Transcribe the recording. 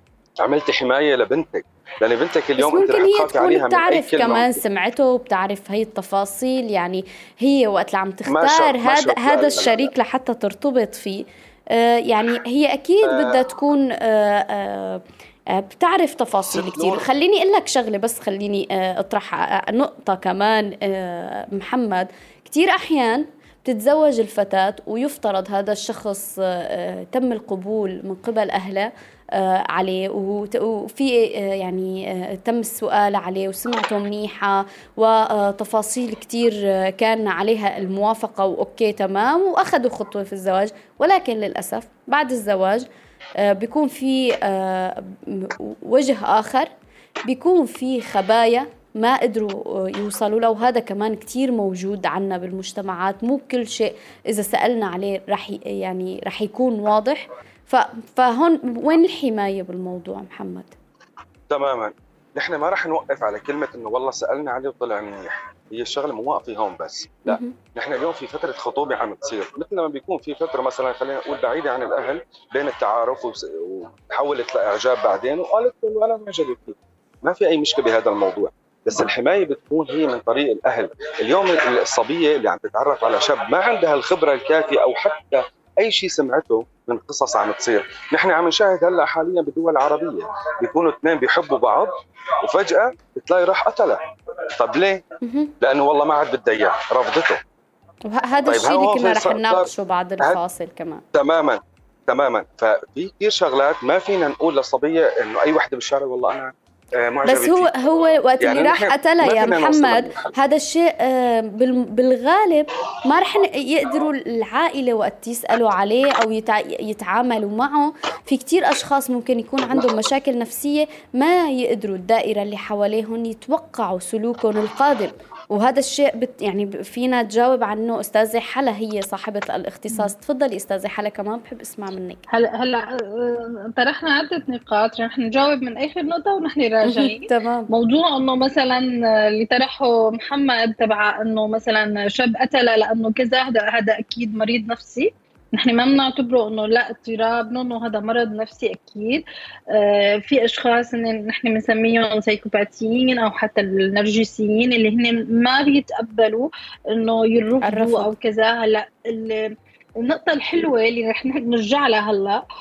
عملت حماية لبنتك. لأن بنتك اليوم بس ممكن هي تكون بتعرف كمان سمعته وبتعرف هي التفاصيل يعني هي وقت اللي عم تختار هذا هذا الشريك لحتى ترتبط فيه. آه يعني هي أكيد آه. بدها تكون آه آه, بتعرف تفاصيل كثير خليني أقول لك شغلة بس خليني أطرح نقطة كمان محمد. كثير أحيان بتتزوج الفتاة ويفترض هذا الشخص تم القبول من قبل أهله آه، عليه. وفي آه، يعني آه، تم السؤال عليه وسمعته منيحة وتفاصيل كتير كان عليها الموافقة وأوكي تمام وأخذوا خطوة في الزواج. ولكن للأسف بعد الزواج بيكون في وجه آخر بيكون في خبايا ما قدروا يوصلوا له وهذا كمان كتير موجود عنا بالمجتمعات. مو كل شيء إذا سألنا عليه رح يعني رح يكون واضح. فهون وين الحماية بالموضوع محمد؟ تماما. نحن ما راح نوقف على كلمة إنه والله سألنا عليه وطلع منيح. هي الشغلة مو واقفة هون بس. لا. نحن اليوم في فترة خطوبة عم تصير. مثل ما بيكون في فترة مثلا خلينا نقول بعيدة عن الأهل بين التعارف وتحولت لإعجاب بعدين وقالت له أنا معجبه فيك ما في أي مشكلة بهذا الموضوع. بس الحماية بتكون هي من طريق الأهل. اليوم الصبية اللي عم تتعرف على شاب ما عندها الخبرة الكافية أو حتى أي شيء سمعته من قصص عم تصير. نحن عم نشاهد هلأ حاليا بالدول العربية. بيكونوا اثنين بيحبوا بعض وفجأة بتلاقي راح قتله طب ليه؟ لأنه والله ما عاد بدها إياه رفضته. هذا طيب الشيء اللي كنا رح نناقشه بعد الفاصل كمان. تماما تماما. ففي كثير شغلات ما فينا نقول للصبية إنه أي وحدة بالشارع والله أنا بس هو هو وقت يعني اللي راح قتلها يا محمد هذا الشيء آه، بالغالب ما رح يقدروا العائلة وقت يسألوا عليه أو يتعاملوا معه. في كتير أشخاص ممكن يكون عندهم مشاكل نفسية ما يقدروا الدائرة اللي حواليهم يتوقعوا سلوكهم القادم. وهذا الشيء بت يعني فينا تجاوب عنه أستاذة حلا هي صاحبة الاختصاص. تفضلي أستاذة حلا كمان بحب أسمع منك. هلا هلا آه، طرحنا عده نقاط رح نجاوب من آخر نقطة ونحن راجعين. تمام. موضوع إنه مثلا اللي طرحه محمد تبع إنه مثلا شاب قتل لأنه كذا هذا هذا أكيد مريض نفسي. نحن ما بنعتبره إنه لا اضطراب انه هذا مرض نفسي أكيد. آه في أشخاص نحن بنسميهم سايكوباتيين أو حتى النرجسيين اللي هن ما بيتقبلوا إنه يرفضوا أو كذا. هلا النقطة الحلوة اللي رح نرجع لها هلا